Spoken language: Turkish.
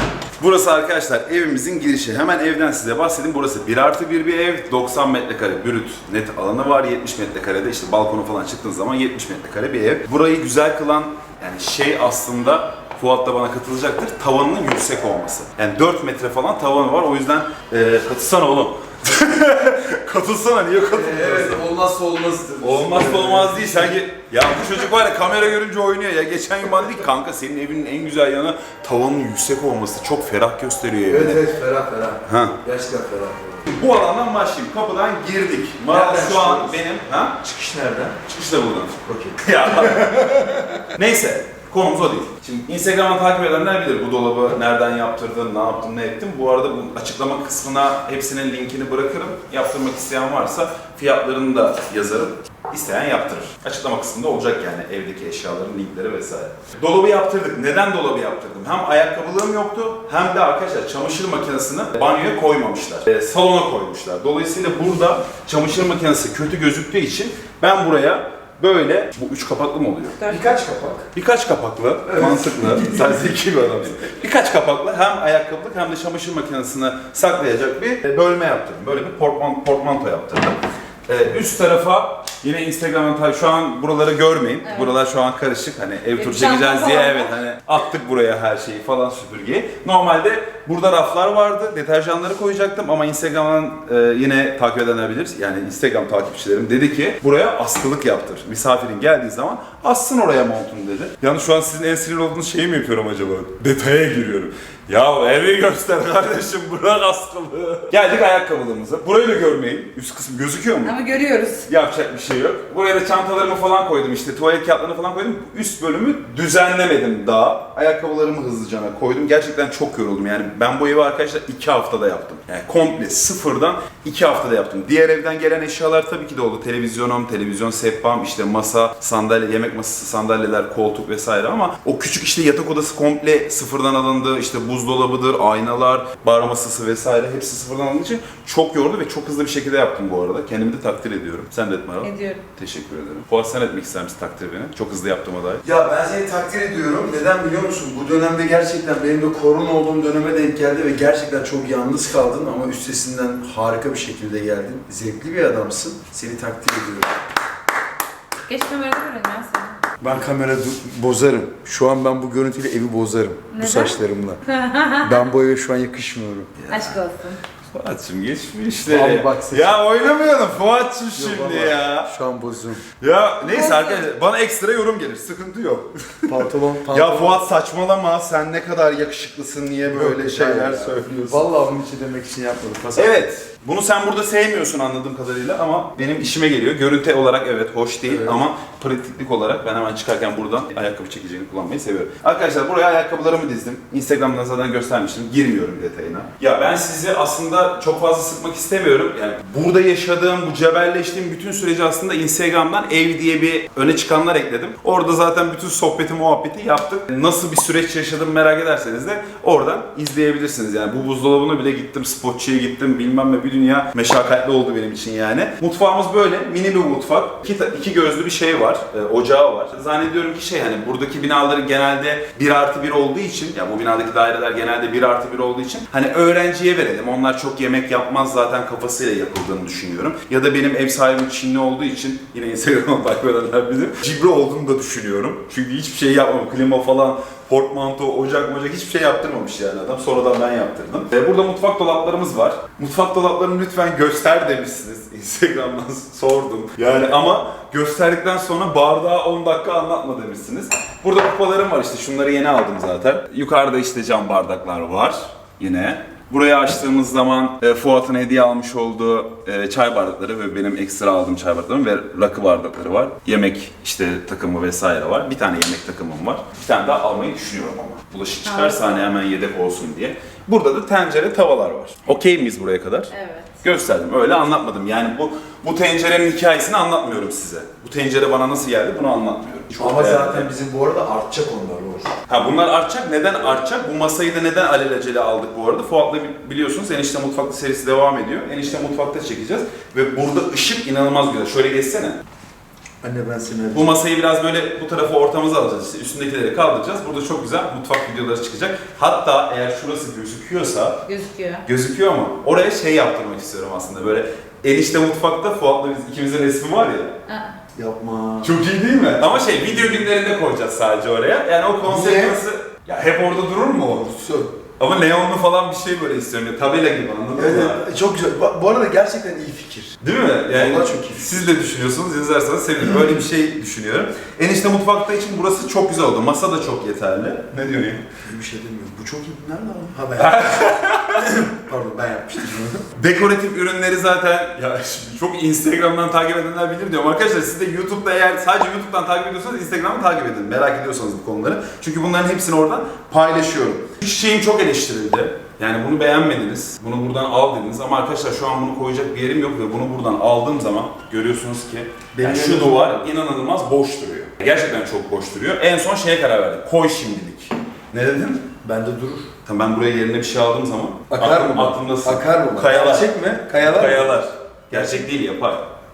Burası arkadaşlar evimizin girişi. Hemen evden size bahsedeyim. Burası 1 artı 1 bir ev. 90 metrekare brüt net alanı var. 70 metrekarede işte balkona falan çıktığınız zaman 70 metrekare bir ev. Burayı güzel kılan yani şey aslında Fuat da bana katılacaktır. Tavanının yüksek olması. Yani 4 metre falan tavanı var. O yüzden e, katılsana oğlum. katılsana niye katılmıyorsun? Evet olmazsa olmazdır. Olmazsa olmaz değil. Sanki ya bu çocuk var ya kamera görünce oynuyor ya. Geçen gün bana dedi ki kanka senin evinin en güzel yanı tavanın yüksek olması. Çok ferah gösteriyor evini. Evet evet ferah ferah. Ha. Gerçekten ferah. Bu alandan başlayayım. Kapıdan girdik. Mal Nereden şu an çıkıyoruz? benim. Ha? Çıkış nereden? Çıkış da buradan. Okey. ya. Neyse. Konumuz o değil. Şimdi Instagram'dan takip edenler bilir bu dolabı nereden yaptırdın, ne yaptın, ne ettin. Bu arada bu açıklama kısmına hepsinin linkini bırakırım. Yaptırmak isteyen varsa fiyatlarını da yazarım. İsteyen yaptırır. Açıklama kısmında olacak yani evdeki eşyaların linkleri vesaire. Dolabı yaptırdık. Neden dolabı yaptırdım? Hem ayakkabılığım yoktu hem de arkadaşlar çamaşır makinesini banyoya koymamışlar. Ee, salona koymuşlar. Dolayısıyla burada çamaşır makinesi kötü gözüktüğü için ben buraya böyle, bu üç kapaklı mı oluyor? Birkaç kapak. Birkaç kapaklı, mantıklı, sen zeki bir adamsın. Birkaç kapaklı hem ayakkabılık hem de çamaşır makinesini saklayacak bir e, bölme yaptırdım. Böyle bir portman, portmanto yaptırdım. Ee, üst tarafa yine Instagram'dan şu an buraları görmeyin. Evet. Buralar şu an karışık. Hani ev turu çekeceğiz diye evet hani attık buraya her şeyi falan süpürgeyi. Normalde burada raflar vardı. Deterjanları koyacaktım ama Instagram'dan e, yine takip edenler bilir. Yani Instagram takipçilerim dedi ki buraya askılık yaptır. Misafirin geldiği zaman assın oraya montunu dedi. Yani şu an sizin en sinir olduğunuz şeyi mi yapıyorum acaba? Detaya giriyorum. Ya evi göster kardeşim bırak askılığı. Geldik ayakkabılığımıza. Burayı da görmeyin. Üst kısım gözüküyor mu? Ama görüyoruz. Yapacak bir şey yok. Buraya da çantalarımı falan koydum işte tuvalet kağıtlarını falan koydum. Üst bölümü düzenlemedim daha. Ayakkabılarımı hızlıca koydum. Gerçekten çok yoruldum yani. Ben bu evi arkadaşlar iki haftada yaptım. Yani komple sıfırdan iki haftada yaptım. Diğer evden gelen eşyalar tabii ki de oldu. Televizyonum, televizyon sehpam, işte masa, sandalye, yemek masası, sandalyeler, koltuk vesaire ama o küçük işte yatak odası komple sıfırdan alındı. İşte buzdolabıdır, aynalar, bar masası vesaire hepsi sıfırdan alındığı için çok yordu ve çok hızlı bir şekilde yaptım bu arada. Kendimi de takdir ediyorum. Sen de etme. Ediyorum. Teşekkür ederim. Fuat sen etmek ister misin takdir beni? Çok hızlı yaptığıma dair. Ya ben seni takdir ediyorum. Neden biliyor musun? Bu dönemde gerçekten benim de korona olduğum döneme denk geldi ve gerçekten çok yalnız kaldın ama üstesinden harika bir şekilde geldin. Zevkli bir adamsın. Seni takdir ediyorum. Geç kamerada görelim ya seni. Ben kamera bozarım. Şu an ben bu görüntüyle evi bozarım. Neden? Bu saçlarımla. ben bu eve şu an yakışmıyorum. Aşk olsun. Fuat'cığım geçmişleri. Abi bak seçim. ya oynamayalım Fuat'cığım Yok şimdi ya. Şu an bozuğum. Ya neyse arkadaşlar bana ekstra yorum gelir. Sıkıntı yok. Pantolon, pantolon. ya Fuat saçmalama sen ne kadar yakışıklısın niye böyle şeyler söylüyorsun. Vallahi bunun için demek için yapmadım. Evet. Bunu sen burada sevmiyorsun anladığım kadarıyla ama benim işime geliyor. Görüntü olarak evet hoş değil Evet. ama pratiklik olarak ben hemen çıkarken buradan ayakkabı çekeceğini kullanmayı seviyorum. Arkadaşlar buraya ayakkabılarımı dizdim. Instagram'dan zaten göstermiştim. Girmiyorum detayına. Ya ben sizi aslında çok fazla sıkmak istemiyorum. Yani burada yaşadığım, bu cebelleştiğim bütün süreci aslında Instagram'dan ev diye bir öne çıkanlar ekledim. Orada zaten bütün sohbeti muhabbeti yaptık. Nasıl bir süreç yaşadım merak ederseniz de oradan izleyebilirsiniz. Yani bu buzdolabına bile gittim, spotçuya gittim bilmem ne bir dünya meşakkatli oldu benim için yani. Mutfağımız böyle mini bir mutfak. İki, iki gözlü bir şey var, e, ocağı var. Zannediyorum ki şey hani buradaki binaların genelde 1 artı 1 olduğu için ya bu binadaki daireler genelde 1 artı 1 olduğu için hani öğrenciye verelim. Onlar çok yemek yapmaz zaten kafasıyla yapıldığını düşünüyorum. Ya da benim ev sahibim Çinli olduğu için yine Instagram'dan takip edenler bilir. Cibri olduğunu da düşünüyorum. Çünkü hiçbir şey yapmam. Klima falan portmanto, ocak mocak hiçbir şey yaptırmamış yani adam. Sonradan ben yaptırdım. Ve burada mutfak dolaplarımız var. Mutfak dolaplarını lütfen göster demişsiniz. Instagram'dan sordum. Yani ama gösterdikten sonra bardağı 10 dakika anlatma demişsiniz. Burada kupalarım var işte şunları yeni aldım zaten. Yukarıda işte cam bardaklar var yine. Burayı açtığımız zaman e, Fuat'ın hediye almış olduğu e, çay bardakları ve benim ekstra aldığım çay bardaklarım ve rakı bardakları var. Yemek işte takımı vesaire var. Bir tane yemek takımım var. Bir tane daha almayı düşünüyorum ama. Bulaşık çıkarsa hani hemen yedek olsun diye. Burada da tencere tavalar var. Okey miyiz buraya kadar? Evet. Gösterdim. Öyle anlatmadım. Yani bu bu tencerenin hikayesini anlatmıyorum size. Bu tencere bana nasıl geldi bunu anlatmıyorum. Çok Ama değerli. zaten bizim bu arada artacak onlar olur. Ha bunlar artacak. Neden artacak? Bu masayı da neden alelacele aldık bu arada? Fuat'la bi- biliyorsunuz Enişte Mutfakta serisi devam ediyor. Enişte Mutfakta çekeceğiz. Ve burada ışık inanılmaz güzel. Şöyle geçsene. Anne ben seni Bu masayı biraz böyle bu tarafa ortamıza alacağız. İşte üstündekileri kaldıracağız. Burada çok güzel mutfak videoları çıkacak. Hatta eğer şurası gözüküyorsa Gözüküyor. Gözüküyor mu? Oraya şey yaptırmak istiyorum aslında böyle enişte mutfakta Fuat'la biz ikimizin resmi var ya. Aa, Yapma. Çok iyi değil mi? Ama şey video günlerinde koyacağız sadece oraya. Yani o konsept Niye? nasıl? Ya hep orada durur mu o? Ama neonlu falan bir şey böyle istiyorum. Ya, tabela gibi anladın Evet, mı? evet, çok güzel. Bu- Bu arada gerçekten iyi fikir. Değil mi? Yani Vallahi çok iyi. siz de düşünüyorsunuz, yazarsanız sevinirim. Böyle bir şey düşünüyorum. Enişte mutfakta için burası çok güzel oldu. Masa da çok yeterli. Ne diyorsun? Bir şey demiyorum. Bu çok iyi. Nerede abi? Ha ben. Pardon ben yapmıştım. Dekoratif ürünleri zaten ya şimdi çok Instagram'dan takip edenler bilir diyorum. Arkadaşlar siz de YouTube'da eğer sadece YouTube'dan takip ediyorsanız Instagram'ı takip edin. Merak ediyorsanız bu konuları. Çünkü bunların hepsini oradan paylaşıyorum. Çiçeğim çok eleştirildi. Yani bunu beğenmediniz. Bunu buradan al dediniz ama arkadaşlar şu an bunu koyacak bir yerim yok ve bunu buradan aldığım zaman görüyorsunuz ki yani şu duvar inanılmaz boş duruyor. Gerçekten çok boş duruyor. En son şeye karar verdik. Koy şimdilik. Ne dedim? Bende durur. Tamam ben buraya yerine bir şey aldığım zaman Akar aklım- mı? Aklımdasın. Akar mı? Kayalar. Gerçek mi? Kayalar. Kayalar. Gerçek değil yapar.